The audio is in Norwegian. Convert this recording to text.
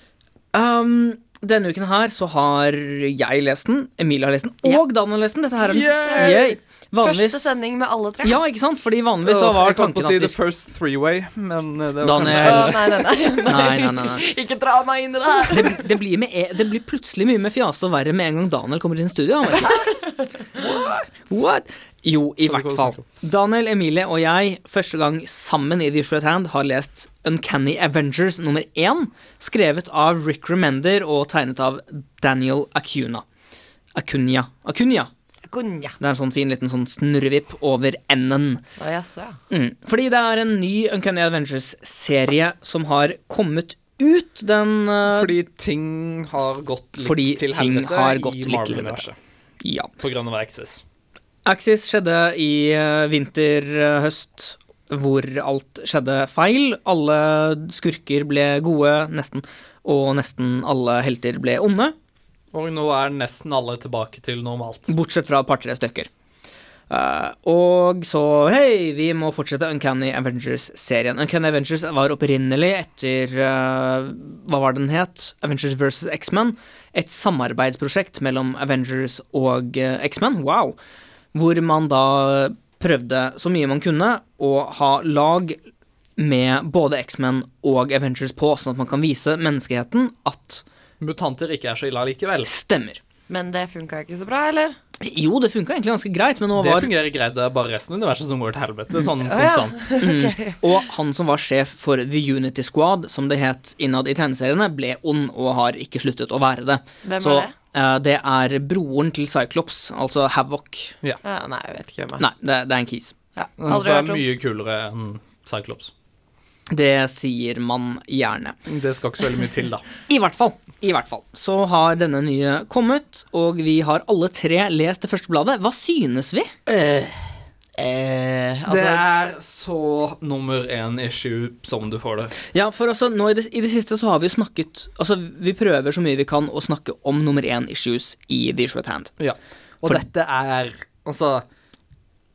Um, denne uken her så har jeg lest den, Emilie har lest den, og Dan har lest den. Dette her er den Yay! Yay! Første Vanligvis sending med alle tre. Ja, ikke sant? Fordi vanligvis så var jeg holdt tanken på å si at The vi First Three-Way, men eh, det var Daniel. Å, nei, nei, nei, Nei, nei, nei, nei. Ikke dra meg inn i det her. det, det, blir med, e- det blir plutselig mye mer fjaste og verre med en gang Daniel kommer inn i studio. har jeg merket. What? Jo, i Så vi hvert kan fall. snakke Daniel, Emilie og jeg, første gang sammen i The Issue at Hand, har lest Uncanny Avengers nummer én, skrevet av Rick Remender og tegnet av Daniel Acuna. Acunia. Acunia. Gunja. Det er en sånn fin liten sånn snurrevipp over n-en. Å, jaså, ja. Mm. Fordi det er en ny Uncanny Avengers-serie som har kommet ut. Den Kanskje. eh, Fordi ting har gått litt Fordi til ting helvete har gått litt i til Marvel-universet. Ja. På grunn av Access. Axis skjedde i eh, vinter, eh, høst, hvor alt skjedde feil. Alle skurker ble gode, nesten, og nesten alle helter ble onde, Og nå er nesten alle tilbake til normalt. bortsett fra et par-tre stykker. Eh, og så, hei, vi må fortsette Uncanny Avengers-serien. Uncanny Avengers var opprinnelig etter eh, Hva var den het? Avengers versus X-Men. Et samarbeidsprosjekt mellom Avengers og eh, X-Men. Wow! Hvor man da prøvde så mye man kunne å ha lag med både X-Men og Avengers på, sånn at man kan vise menneskeheten at Mutanter ikke er så ille likevel. stemmer. Men det funka ikke så bra, eller? Jo, det funka egentlig ganske greit, men nå Det var Mm. fungerer greit, det er bare resten av universet som går til helvete. Sånn Å, ja. konstant. Og han som var sjef for The Unity Squad, som det het innad i tegneseriene, ble ond og har ikke sluttet å være det. Hvem Så er det? eh, det er broren til Cyclops, altså Havoc. Ja, nei, jeg vet ikke hvem jeg er. Nei, det, det er en kis. Ja, Så aldri er hørt om. mye kulere enn Cyclops. Det sier man gjerne. Det skal ikke så veldig mye til, da. I hvert fall. I hvert fall. Så har denne nye kommet, og vi har alle tre lest det første bladet. Hva synes vi? Eh, Det altså, er så nummer én-issue som du får det. Ja, for altså, nå i det, i det siste så har vi jo snakket Altså, vi prøver så mye vi kan å snakke om nummer én-issues i The Issue at Hand. Ja. Og For- dette er Altså